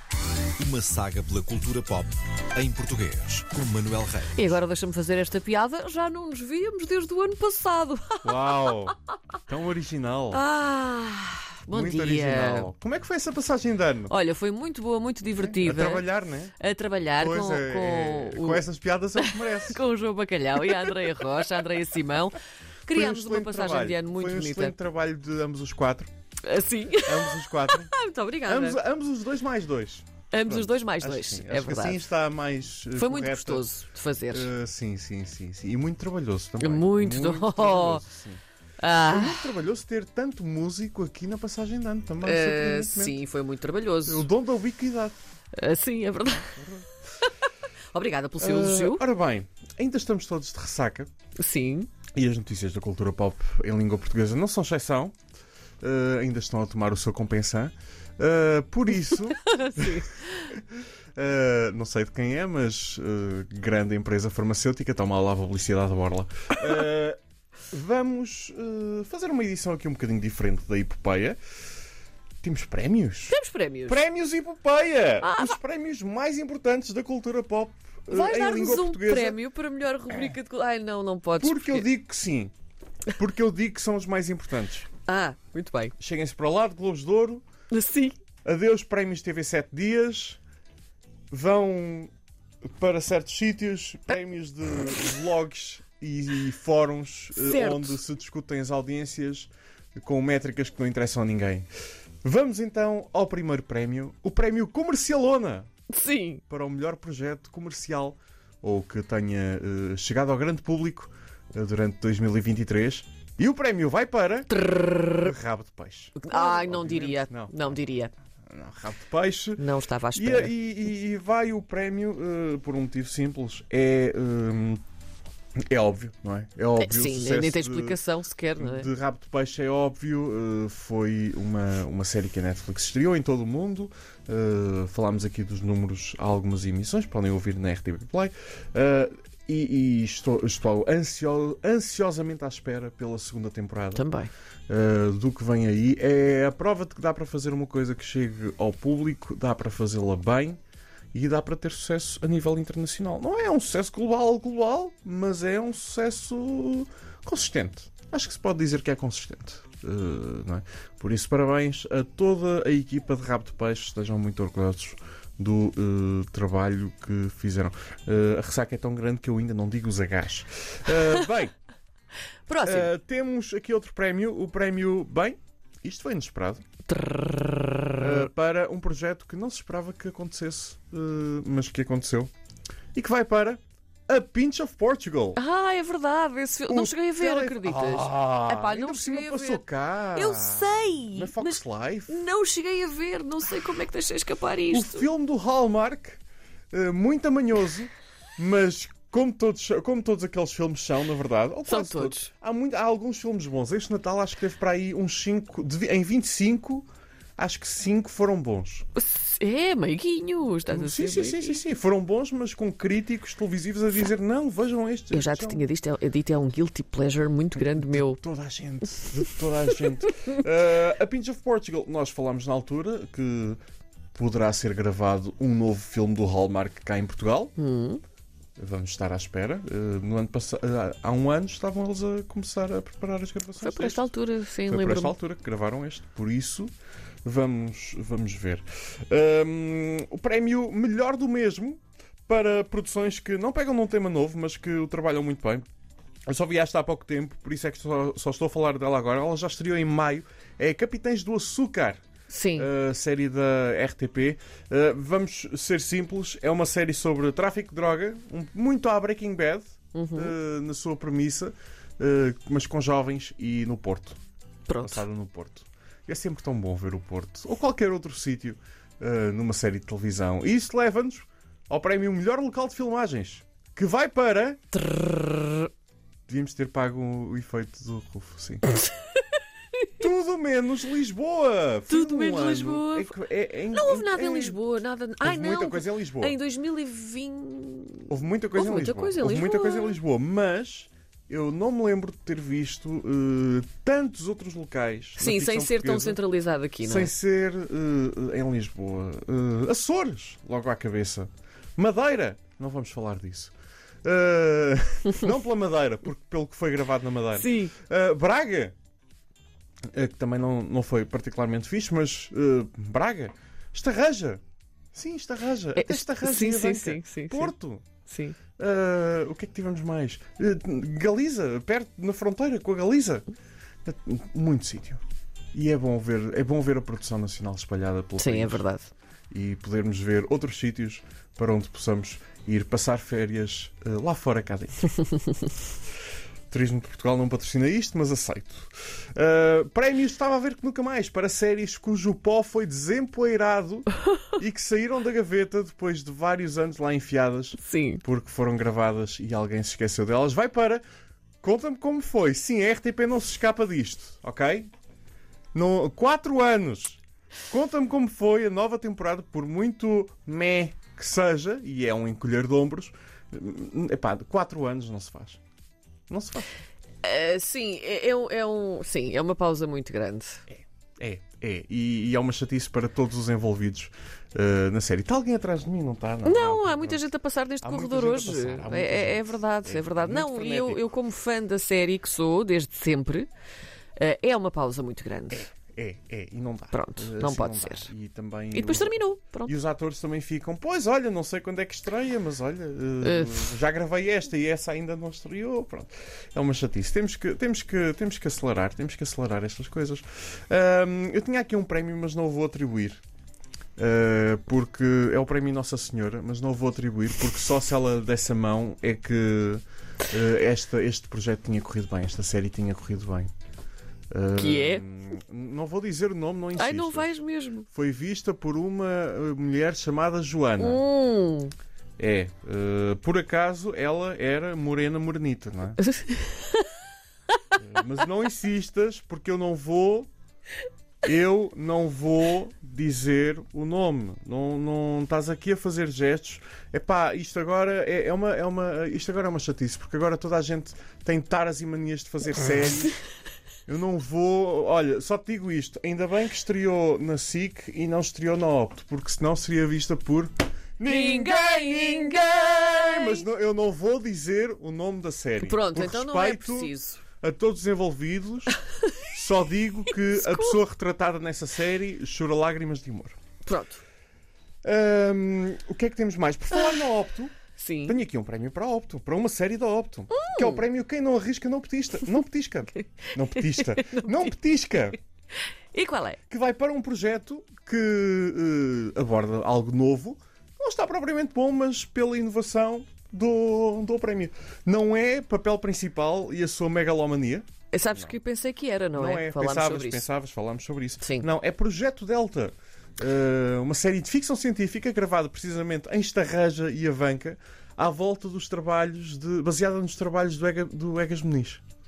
Uma saga pela cultura pop em português, com Manuel Reis. E agora deixa-me fazer esta piada, já não nos víamos desde o ano passado. Uau! Tão original. Ah, bom muito dia. original. Como é que foi essa passagem de ano? Olha, foi muito boa, muito A divertida. trabalhar, né? A trabalhar Pois com, é, é, com, com o, essas piadas é o que merece. com o João Bacalhau e a Andreia Rocha, a Andreia Simão. Foi um Criámos uma excelente passagem trabalho. de ano muito Foi um bonita. excelente trabalho de ambos os quatro. Assim. Ambos os quatro. Ah, muito obrigada. ambos, Ambos, ambos os dois mais dois. os dois mais Acho dois. que sim. é Acho que verdade. assim está mais. eh, foi muito correta. gostoso de fazer. Eh, sim, sim, sim, sim. E muito trabalhoso também. Muito do- trabalhoso, sim. Foi ah, muito trabalhoso ter tanto músico aqui na passagem de ano também. ah, surpreendentemente. sim, foi muito O trabalhoso. dom da ubiquidade. Ah, sim, é verdade. obrigada pelo seu Ah, elogio. ora bem, ainda estamos todos de ressaca Sim. e as notícias da cultura pop em língua portuguesa não são exceção. Ah, ainda estão a tomar o seu compensã. Ah, por isso, Sim. ah, não sei de quem é, mas ah, grande empresa farmacêutica, toma lá a publicidade à borla. Ah, vamos ah, fazer uma edição aqui um bocadinho diferente da Hipopeia. Temos prémios? Temos prémios. Prémios Hipopeia! Os prémios mais importantes da cultura pop ah, Ah, Vais em dar-nos língua um portuguesa. prémio para a melhor rubrica de. Ai, não, não podes. Porque eu digo que sim. Porque eu digo que são os mais importantes. Ah, muito bem. Cheguem-se para lá de Globos de Ouro. Sim. Adeus, prémios TV 7 dias. Vão para certos sítios, prémios de vlogs e, e fóruns eh, Certo. onde se discutem as audiências com métricas que não interessam a ninguém. Vamos então ao primeiro prémio, o prémio Comercialona Sim. para o melhor projeto comercial ou que tenha eh, chegado ao grande público eh, durante 2023. E o prémio vai para. Rabo de peixe. Ai, não Obviamente, diria. Não, Não diria. não, rabo de peixe. Não estava à E, espera. e- e- e vai o prémio eh, por um motivo simples. É. hum, é óbvio, não é? É É, óbvio. o Sim, nem- sucesso nem tem de- explicação sequer, não é? de Rabo de Peixe é óbvio, eh, foi uma, uma série que a Netflix estreou em todo o mundo. Eh, Falámos aqui dos números a algumas emissões, podem ouvir na RTP Play. Eh, E, e estou, estou ansio- ansiosamente à espera pela segunda temporada Também. eh, do que vem aí. É a prova de que dá para fazer uma coisa que chegue ao público, dá para fazê-la bem e dá para ter sucesso a nível internacional. Não é um sucesso global, global, mas é um sucesso consistente. Acho que se pode dizer que é consistente. eh, não é? Por isso, parabéns a toda a equipa de Rabo de Peixe, estejam muito orgulhosos do eh, trabalho que fizeram. Eh, a ressaca é tão grande que eu ainda não digo os agarros. Eh, bem, Próximo. Uh, temos aqui outro prémio, o prémio Bem. Isto foi inesperado. Uh, para um projeto que não se esperava que acontecesse, uh, mas que aconteceu. E que vai para A Pinch of Portugal. Ah, é verdade. esse filme- Não O cheguei a ver, tele- acreditas? Ah, Epá, ainda não por cima cheguei a passou ver. cá. Eu sei. Ah. Na Fox Mas Life. não cheguei a ver. Não sei como é que deixei escapar O isto. filme do Hallmark, uh, muito amanhoso, mas como todos, como todos aqueles filmes são, na verdade, ou São quase todos. Há, muito- há alguns filmes bons. Este Natal acho que teve para aí uns 5. Em 25, acho que 5 foram bons. É, meiguinho. Estás a Sim, ser sim, sim, sim, meiguinho. sim. Foram bons, mas com críticos televisivos a dizer: não, vejam este. Eu já te este tinha dito, é, dito, é um guilty pleasure muito grande meu. de toda a gente, de toda a gente. Uh, a Pinch of Portugal, nós falámos na altura que poderá ser gravado um novo filme do Hallmark cá em Portugal. Hum. Vamos estar à espera. Uh, no ano passa- ah, há um ano estavam eles a começar a preparar as gravações. Foi por deste. esta altura, sim, Foi por esta lembro-me. altura que gravaram este, por isso vamos, vamos ver. Hum, o prémio melhor do mesmo para produções que não pegam num tema novo, mas que o trabalham muito bem. Eu só vi esta há pouco tempo, por isso é que só, só estou a falar dela agora. Ela já estreou em maio. É Capitães do Açúcar, Sim. a série da RTP. Uh, vamos ser simples: é uma série sobre tráfico de droga, um- muito à Breaking Bad Uhum. uh, na sua premissa, uh, mas com jovens e no Porto Pronto. passada no Porto. É sempre tão bom ver o Porto ou qualquer outro sítio ah, numa série de televisão. E isso leva-nos ao prémio Melhor Local de Filmagens, que vai para. Devíamos ter pago o efeito do Rufo, sim. Tudo menos Lisboa! Foi um Tudo menos ano Lisboa. em que- é- é- Não houve nada é- em Lisboa, nada. Ai, Houve muita não. coisa em Lisboa. Em 2020. Houve muita coisa Houve em muita Lisboa. coisa em Houve muita Lisboa. coisa em Lisboa, mas Eu não me lembro de ter visto eh, tantos outros locais. na Sim, sem ficção ser tão portuguesa, centralizado aqui, não é? Sem ser eh, em Lisboa. Eh, Açores, logo à cabeça. Madeira, não vamos falar disso. Eh, não pela Madeira, porque pelo que foi gravado na Madeira. Sim. Uh, Braga, uh, que também não, não foi particularmente fixe, mas uh, Braga, Estarraja, sim, Estarraja, É, até Estarraja, sim, e sim, Avanca. sim, sim, Porto, sim. uh, o que é que tivemos mais? Uh, Galiza, perto na fronteira com a Galiza, Uh, muito sítio. E é bom ver, é bom ver a produção nacional espalhada pelo Sim, país é verdade. e podermos ver outros sítios para onde possamos ir passar férias eh, lá fora cá dentro. Turismo de Portugal não patrocina isto, mas aceito. Eh, prémios estava a ver que nunca mais para séries cujo pó foi desempoeirado e que saíram da gaveta depois de vários anos lá enfiadas Sim. porque foram gravadas e alguém se esqueceu delas. Vai para. Conta-me como foi. Sim, a RTP não se escapa disto, ok? Não, quatro anos. Conta-me como foi a nova temporada, por muito meh que seja, e é um encolher de ombros. hum, Epá, quatro anos não se faz. Não se faz. Ah, sim, é, é um, é um- Sim, é uma pausa muito grande. É, é. E, e é uma chatice para todos os envolvidos uh, na série. Está alguém atrás de mim? Não está? Não, há muita gente a passar neste Há muita corredor gente hoje. a passar, há muita é, é- é gente. verdade, é, É verdade. muito Não, e eu, frenético. eu, como fã da série que sou, desde sempre, ah, é uma pausa muito grande. É, é. E não dá. Pronto, Uh, não assim pode dá. ser. E, também E depois o- terminou. Pronto. E os atores também ficam, pois olha, não sei quando é que estreia, mas olha, eh, Eh. já gravei esta e essa ainda não estreou. Pronto. É uma chatice. Temos que, temos que, temos que acelerar, temos que acelerar estas coisas. Ahm, eu tinha aqui um prémio, mas não o vou atribuir. eh, porque é o prémio Nossa Senhora, mas não o vou atribuir, porque só se ela desse a mão é que eh, esta, este projeto tinha corrido bem, esta série tinha corrido bem. Que é? Ahm, Não vou dizer o nome, não insisto Ai, não vais mesmo. foi vista por uma eh, mulher chamada Joana. Hum. É. eh, por acaso ela era morena morenita, não é? Eh, Mas não insistas, porque eu não vou. Eu não vou dizer o nome. Não, não estás aqui a fazer gestos. Epá, isto agora é, é uma, é uma. Isto agora é uma chatice, porque agora toda a gente tem taras e manias de fazer séries. Eu não vou. Olha, só te digo isto. Ainda bem que estreou na SIC e não estreou na Opto, porque senão seria vista por. Ninguém, ninguém! Mas não- eu não vou dizer o nome da série. Pronto, Por então não é respeito preciso. A todos os envolvidos, só digo que a Desculpa. pessoa retratada nessa série chora lágrimas de humor. Pronto. Hum, o que é que temos mais? Por falar na Opto, Sim. tenho aqui um prémio para a Opto, para uma série da Opto, que é o prémio Quem Não Arrisca Não Petista. Não petisca. Não petista. Não petisca. E qual é? que vai para um projeto que eh, aborda algo novo. Não está propriamente bom, mas pela inovação do, do prémio. Não é papel principal e a sua megalomania. Sabes que eu pensei que era, não, Não, é? é. Falámos Pensavas, sobre isso. pensavas, falámos sobre isso. Sim. Não, é Projeto Delta. eh, uma série de ficção científica gravada precisamente em Estarraja e Avanca à volta dos trabalhos de, baseada nos trabalhos do, Ega- do Egas Meniz.